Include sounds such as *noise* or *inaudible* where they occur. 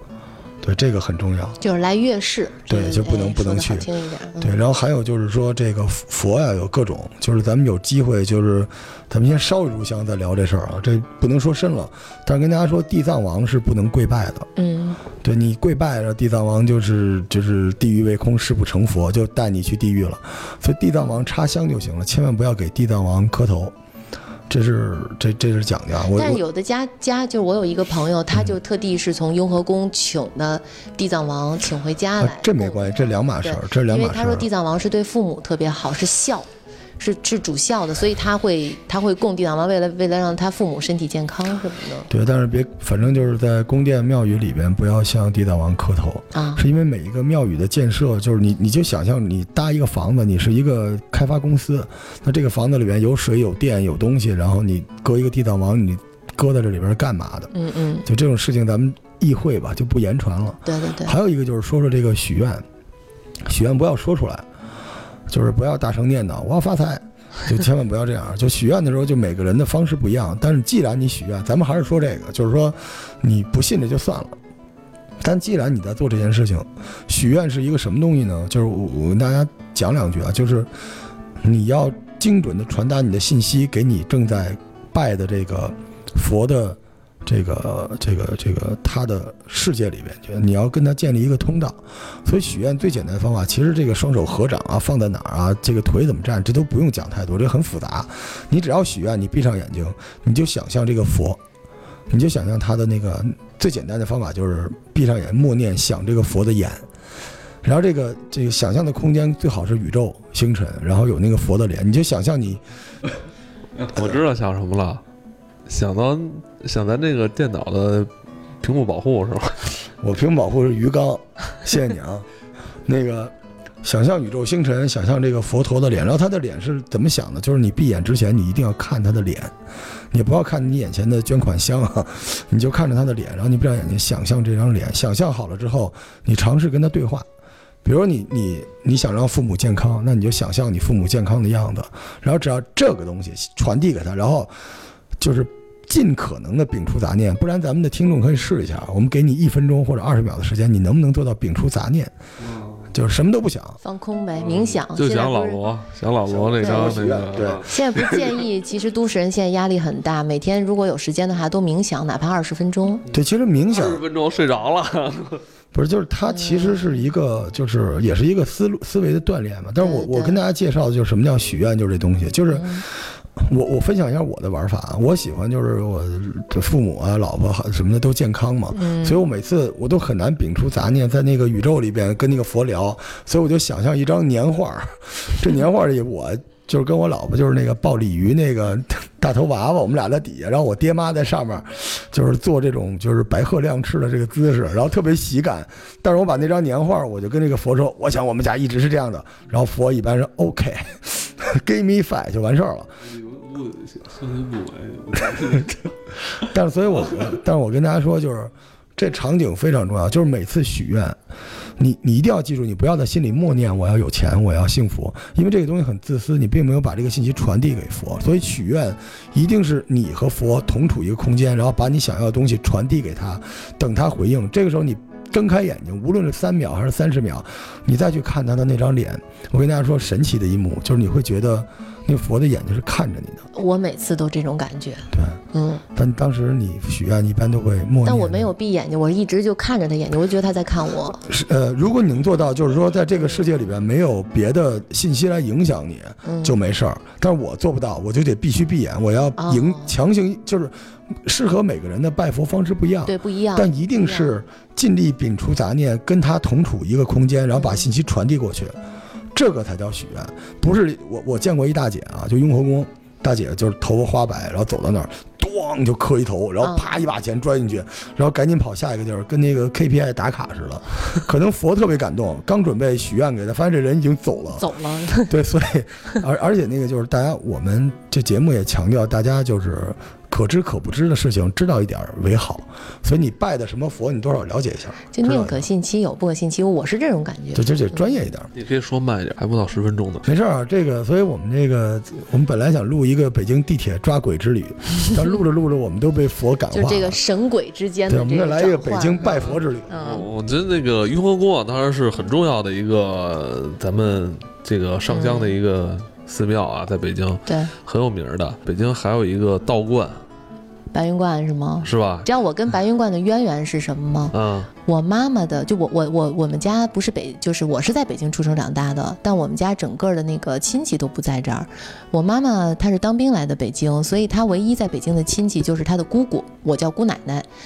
对，这个很重要。就是来月事。对就不能哎不能说得好去听一点。嗯对，然后还有就是说这个佛呀、有各种，就是咱们有机会就是，咱们先烧一炷香再聊这事儿啊，这不能说深了。但是跟大家说，地藏王是不能跪拜的，嗯，对你跪拜了地藏王就是就是地狱未空，誓不成佛，就带你去地狱了。所以地藏王插香就行了，千万不要给地藏王磕头，这是这这是讲究啊。我但我嗯有的家家就是我有一个朋友，他就特地是从雍和宫请的地藏王请回家来啊，，这没关系，这两码事儿，这因两为码事他说儿。地藏王是对父母特别好，是孝，是是主孝的，所以他会他会供地藏王，为了为了让他父母身体健康什么的对，但是别，反正就是在宫殿庙宇里边，不要向地藏王磕头。啊。是因为每一个庙宇的建设，就是你你就想象你搭一个房子，你是一个开发公司，那这个房子里边有水有电有东西，然后你搁一个地藏王，你搁在这里边是干嘛的？嗯嗯，就这种事情咱们意会吧，就不言传了。对对对，还有一个就是说说这个许愿，许愿不要说出来，就是不要大声念叨我要发财，就千万不要这样。就许愿的时候，就每个人的方式不一样。但是既然你许愿，咱们还是说这个，就是说你不信这就算了。但既然你在做这件事情，许愿是一个什么东西呢？就是我我跟大家讲两句啊，就是你要精准的传达你的信息给你正在拜的这个佛的这个这个这个他的世界里边，就是你要跟他建立一个通道。所以许愿最简单的方法，其实这个双手合掌啊，放在哪儿啊，这个腿怎么站，这都不用讲太多，这很复杂。你只要许愿，你闭上眼睛，你就想象这个佛。你就想象他的那个最简单的方法就是闭上眼默念想这个佛的眼，然后这个这个想象的空间最好是宇宙星辰，然后有那个佛的脸，你就想象你我知道想什么了，想到想咱这个电脑的屏幕保护是吧？我屏幕保护是鱼缸，谢谢你啊。那个，想象宇宙星辰，想象这个佛陀的脸，然后他的脸是怎么想的？就是你闭眼之前，你一定要看他的脸，你不要看你眼前的捐款箱啊， *laughs* 你就看着他的脸，然后你闭上眼睛想象这张脸，想象好了之后，你尝试跟他对话。比如说你你你想让父母健康，那你就想象你父母健康的样子，然后只要这个东西传递给他，然后就是尽可能的摒除杂念，不然咱们的听众可以试一下，我们给你一分钟或者二十秒的时间，你能不能做到摒除杂念？嗯就是什么都不想。放空呗，嗯冥想。就现在想不老是罗，想老罗那张那对个，对现在不是建议，其实都市人现在压力很大，每天如果有时间的话，多冥想，哪怕二十分钟。对，其实二冥十想分钟睡着了，不是，就是它其实是一个，就是也是一个思路思维的锻炼嘛。但是我对对我跟大家介绍的就是什么叫许愿，就是这东西，就是嗯我我分享一下我的玩法啊，我喜欢就是我的父母啊、老婆啊什么的都健康嘛，嗯所以我每次我都很难摒除杂念，在那个宇宙里边跟那个佛聊，所以我就想象一张年画儿，这年画儿里我就是跟我老婆就是那个抱鲤鱼那个大头娃娃，我们俩在底下，然后我爹妈在上面，就是做这种就是白鹤亮翅的这个姿势，然后特别喜感。但是我把那张年画儿，我就跟那个佛说，我想我们家一直是这样的，然后佛一般是 *laughs* OK，give、me five 就完事儿了。不心不稳。 *laughs* 但是，所以我，但是我跟大家说，就是这场景非常重要，就是每次许愿，你你一定要记住，你不要在心里默念我要有钱，我要幸福，因为这个东西很自私，你并没有把这个信息传递给佛，所以许愿一定是你和佛同处一个空间，然后把你想要的东西传递给他，等他回应。这个时候你。睁开眼睛，无论是三秒还是三十秒，你再去看他的那张脸，我跟大家说，神奇的一幕就是你会觉得，那佛的眼睛是看着你的，我每次都这种感觉，对。嗯，但当时你许愿一般都会默念，但我没有闭眼睛，我一直就看着他眼睛，我就觉得他在看我。是呃，如果你能做到，就是说在这个世界里边没有别的信息来影响你，嗯，就没事儿。但是我做不到，我就得必须闭眼，我要哦迎强行就是适合每个人的拜佛方式不一样，对不一样。但一定是尽力摒除杂念，跟他同处一个空间，然后嗯把信息传递过去，这个才叫许愿。不是我我见过一大姐啊，就雍和宫大姐，就是头发花白，然后走到那儿。咣就磕一头，然后嗯啪一把钱钻进去，然后赶紧跑下一个地儿，跟那个 KPI 打卡似的。可能佛特别感动，刚准备许愿给他，发现这人已经走了。走了， *laughs* 对，所以而而且那个就是大家，我们这节目也强调，大家就是可知可不知的事情，知道一点儿为好。所以你拜的什么佛，你多少了解一下，就知道宁一可点信其有，不可信其无。我是这种感觉。对，就就专业一点儿。你可以说慢一点，还不到十分钟呢。没事儿啊，这个，所以我们这个，我们本来想录一个北京地铁抓鬼之 *laughs* 旅，但录着录着，我们都被佛感化就了。这个神鬼之间对，的我这们再个来一个转北换京拜佛之旅。我嗯，我觉得那个雍和宫啊，当然是很重要的一个呃咱们这个上香的一个寺庙嗯啊，在北京对，很有名儿的。北京还有一个道观，白云观是吗？是吧？知道我跟白云观的渊源是什么吗？嗯，我妈妈的，就我我我我们家不是北，就是我是在北京出生长大的，但我们家整个的那个亲戚都不在这儿。我妈妈她是当兵来的北京，所以她唯一在北京的亲戚就是她的姑姑，我叫姑奶奶。